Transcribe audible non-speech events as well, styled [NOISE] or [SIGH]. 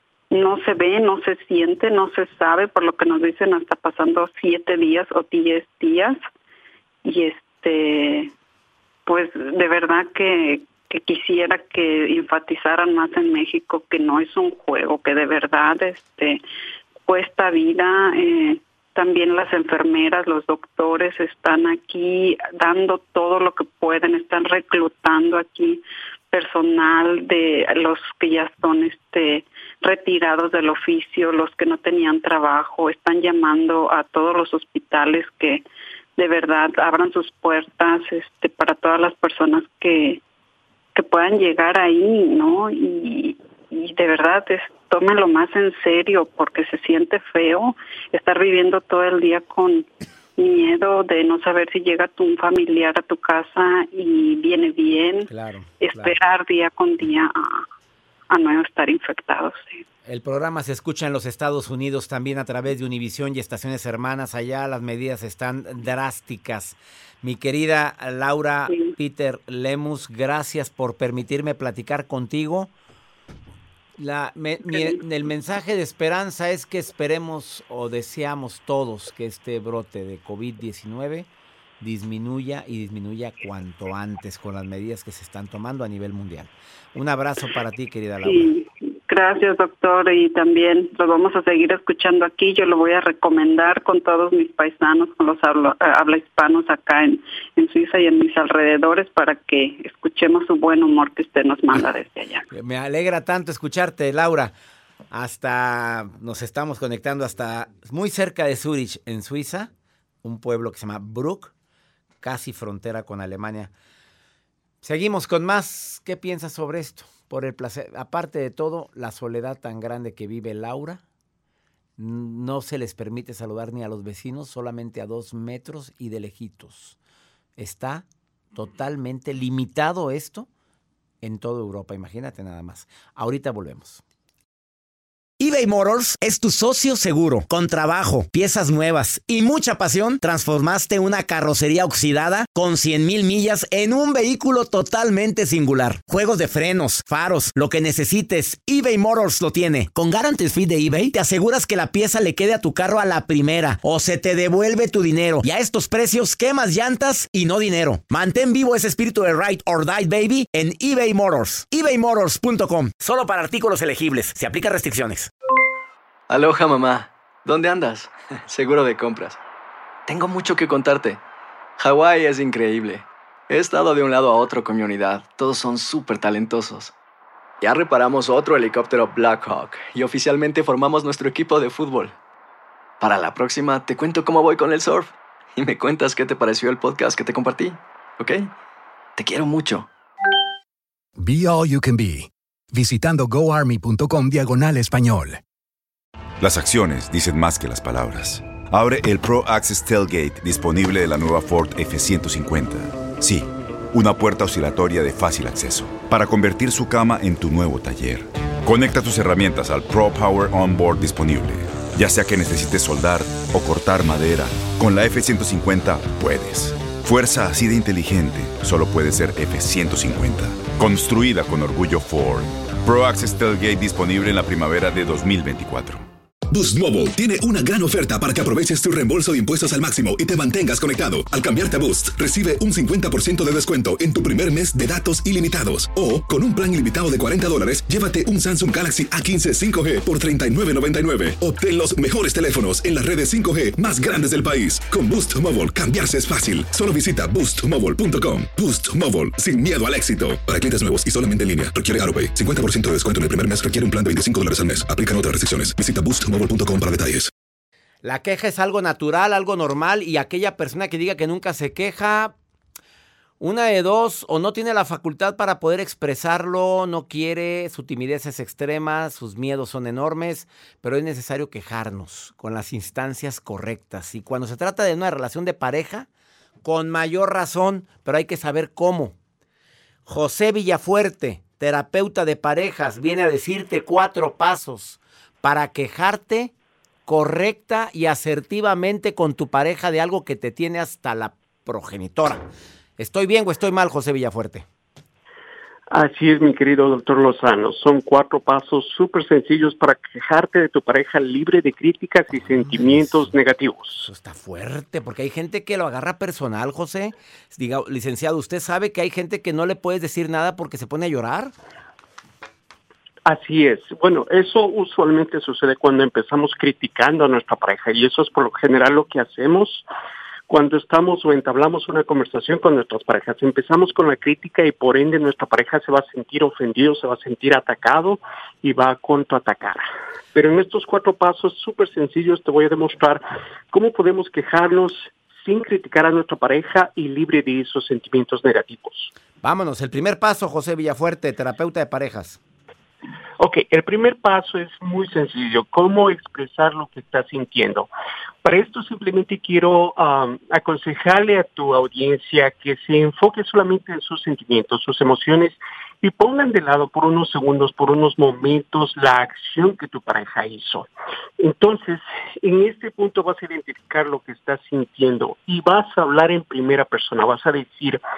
No se ve, no se siente, no se sabe, por lo que nos dicen hasta pasando siete días o diez días. Y este, pues de verdad que, que quisiera que enfatizaran más en México que no es un juego, que de verdad este cuesta vida. Eh, también las enfermeras, los doctores están aquí dando todo lo que pueden, están reclutando aquí personal de los que ya son este retirados del oficio, los que no tenían trabajo, están llamando a todos los hospitales que de verdad abran sus puertas este para todas las personas que que puedan llegar ahí, ¿no? Y, y de verdad es tómenlo más en serio porque se siente feo estar viviendo todo el día con miedo de no saber si llega tu un familiar a tu casa y viene bien. Claro. Esperar día con día a, a no estar infectados. Sí. El programa se escucha en los Estados Unidos también a través de Univisión y estaciones hermanas. Allá las medidas están drásticas. Mi querida Laura Sí. Peter Lemus, gracias por permitirme platicar contigo. La, me- mi- el mensaje de esperanza es que esperemos o deseamos todos que este brote de COVID-19 disminuya y disminuya cuanto antes con las medidas que se están tomando a nivel mundial. Un abrazo para ti, querida Laura. Sí, gracias doctor y también lo vamos a seguir escuchando aquí. Yo lo voy a recomendar con todos mis paisanos, con los habla, eh, habla hispanos acá en, en Suiza y en mis alrededores para que escuchemos su buen humor que usted nos manda desde allá. [LAUGHS] Me alegra tanto escucharte, Laura. Hasta nos estamos conectando hasta muy cerca de Zurich, en Suiza, un pueblo que se llama Bruck, casi frontera con Alemania. Seguimos con más. ¿Qué piensas sobre esto? Por el placer, aparte de todo, la soledad tan grande que vive Laura, no se les permite saludar ni a los vecinos, solamente a dos metros y de lejitos. Está totalmente limitado esto en toda Europa, imagínate nada más. Ahorita volvemos. eBay Motors es tu socio seguro. Con trabajo, piezas nuevas y mucha pasión, transformaste una carrocería oxidada con 100 mil millas en un vehículo totalmente singular. Juegos de frenos, faros, lo que necesites, eBay Motors lo tiene. Con Guaranteed Fee de eBay, te aseguras que la pieza le quede a tu carro a la primera o se te devuelve tu dinero. Y a estos precios, quemas llantas y no dinero. Mantén vivo ese espíritu de Ride or Die Baby en eBay Motors. ebaymotors.com. Solo para artículos elegibles. Se aplica restricciones. Aloha mamá, ¿dónde andas? [LAUGHS] Seguro de compras. Tengo mucho que contarte. Hawái es increíble. He estado de un lado a otro con mi unidad. Todos son súper talentosos. Ya reparamos otro helicóptero Blackhawk y oficialmente formamos nuestro equipo de fútbol. Para la próxima te cuento cómo voy con el surf y me cuentas qué te pareció el podcast que te compartí, ¿ok? Te quiero mucho. Be All You Can Be, visitando goarmy.com diagonal español. Las acciones dicen más que las palabras. Abre el Pro Access Tailgate disponible de la nueva Ford F-150. Sí, una puerta oscilatoria de fácil acceso para convertir su cama en tu nuevo taller. Conecta tus herramientas al Pro Power Onboard disponible. Ya sea que necesites soldar o cortar madera, con la F-150 puedes. Fuerza así de inteligente solo puede ser F-150. Construida con orgullo Ford. Pro Access Tailgate disponible en la primavera de 2024. Boost Mobile tiene una gran oferta para que aproveches tu reembolso de impuestos al máximo y te mantengas conectado. Al cambiarte a Boost, recibe un 50% de descuento en tu primer mes de datos ilimitados. O, con un plan ilimitado de 40 dólares, llévate un Samsung Galaxy A15 5G por $39.99. Obtén los mejores teléfonos en las redes 5G más grandes del país. Con Boost Mobile, cambiarse es fácil. Solo visita boostmobile.com. Boost Mobile, sin miedo al éxito. Para clientes nuevos y solamente en línea, requiere AroPay. 50% de descuento en el primer mes requiere un plan de 25 dólares al mes. Aplican otras restricciones. Visita La queja es algo natural, algo normal y aquella persona que diga que nunca se queja, una de dos, o no tiene la facultad para poder expresarlo, no quiere, su timidez es extrema, sus miedos son enormes, pero es necesario quejarnos con las instancias correctas. Y cuando se trata de una relación de pareja, con mayor razón, pero hay que saber cómo. José Villafuerte, terapeuta de parejas, viene a decirte cuatro pasos para quejarte correcta y asertivamente con tu pareja de algo que te tiene hasta la progenitora. ¿Estoy bien o estoy mal, José Villafuerte? Así es, mi querido doctor Lozano. Son cuatro pasos súper sencillos para quejarte de tu pareja libre de críticas y sentimientos negativos. Eso está fuerte, porque hay gente que lo agarra personal, José. Diga, licenciado, ¿usted sabe que hay gente que no le puedes decir nada porque se pone a llorar? Así es. Bueno, eso usualmente sucede cuando empezamos criticando a nuestra pareja y eso es por lo general lo que hacemos cuando estamos o entablamos una conversación con nuestras parejas. Empezamos con la crítica y por ende nuestra pareja se va a sentir ofendido, se va a sentir atacado y va a contraatacar. Pero en estos cuatro pasos súper sencillos te voy a demostrar cómo podemos quejarnos sin criticar a nuestra pareja y libre de esos sentimientos negativos. Vámonos, el primer paso, José Villafuerte, terapeuta de parejas. Ok, el primer paso es muy sencillo, cómo expresar lo que estás sintiendo. Para esto simplemente quiero um, aconsejarle a tu audiencia que se enfoque solamente en sus sentimientos, sus emociones y pongan de lado por unos segundos, por unos momentos la acción que tu pareja hizo. Entonces, en este punto vas a identificar lo que estás sintiendo y vas a hablar en primera persona, vas a decir,